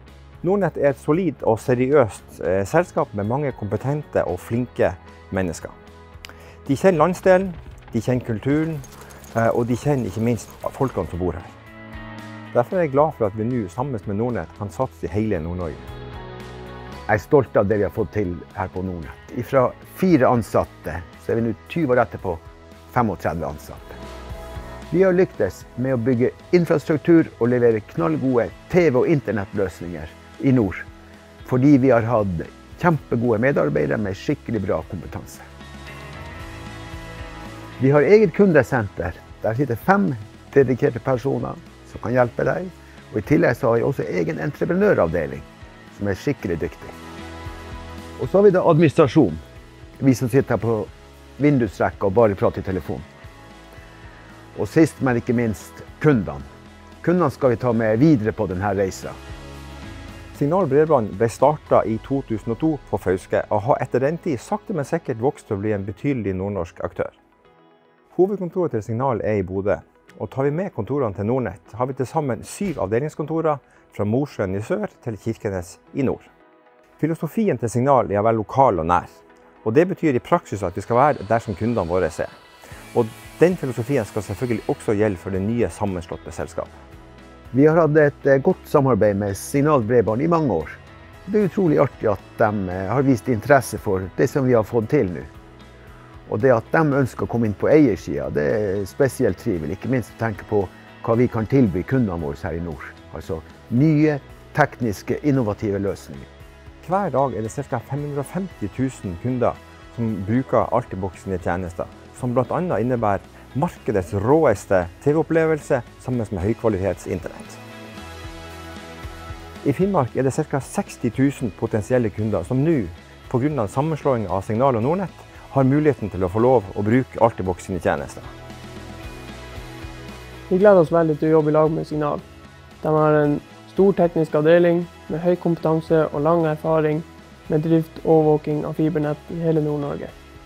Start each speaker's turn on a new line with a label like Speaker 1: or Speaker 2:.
Speaker 1: Nordnett er et solid og seriøst eh, selskap med mange kompetente og flinke mennesker. De kjenner landsdelen, de kjenner kulturen, eh, og de kjenner ikke minst folkene som bor her. Derfor er jeg glad for at vi nå sammen med Nordnett kan satse i hele Nord-Norge.
Speaker 2: Jeg er stolt av det vi har fått til her på Nordnett. Fra fire ansatte så er vi nå 20 år etterpå 35 ansatte. Vi har lyktes med å bygge infrastruktur og levere knallgode TV- og internettløsninger i nord. Fordi vi har hatt kjempegode medarbeidere med skikkelig bra kompetanse. Vi har eget kundesenter. Der sitter fem dedikerte personer som kan hjelpe deg. Og I tillegg har vi også egen entreprenøravdeling som er skikkelig dyktig. Og så har vi da administrasjon. Vi som sitter her på vindusrekka og bare prater i telefon. Og sist, men ikke minst, kundene. Kundene skal vi ta med videre på denne reisa.
Speaker 1: Signal Bredbånd ble starta i 2002 på Fauske, og har etter den tid sakte, men sikkert vokst til å bli en betydelig nordnorsk aktør. Hovedkontoret til Signal er i Bodø, og tar vi med kontorene til Nordnett, har vi til sammen syv avdelingskontorer fra Mosjøen i sør til Kirkenes i nord. Filosofien til Signal er å være lokal og nær. Og Det betyr i praksis at vi skal være der som kundene våre er. Og Den filosofien skal selvfølgelig også gjelde for det nye sammenslåtte selskapet.
Speaker 2: Vi har hatt et eh, godt samarbeid med Signal Bredbånd i mange år. Det er utrolig artig at de eh, har vist interesse for det som vi har fått til nå. Og det at de ønsker å komme inn på eiersida, det er spesielt trivelig. Ikke minst å tenke på hva vi kan tilby kundene våre her i nord. Altså nye, tekniske, innovative løsninger.
Speaker 1: Hver dag er det ca. 550 000 kunder som bruker Altibox sine tjenester, som bl.a. innebærer markedets råeste TV-opplevelse sammen med høykvalitets internett. I Finnmark er det ca. 60 000 potensielle kunder som nå, pga. sammenslåing av Signal og Nordnett, har muligheten til å få lov å bruke Altibox sine tjenester.
Speaker 3: Vi gleder oss veldig til å jobbe i lag med Signal. De har en stor teknisk avdeling med høy kompetanse og lang erfaring med drift og overvåking av fibernett i hele Nord-Norge.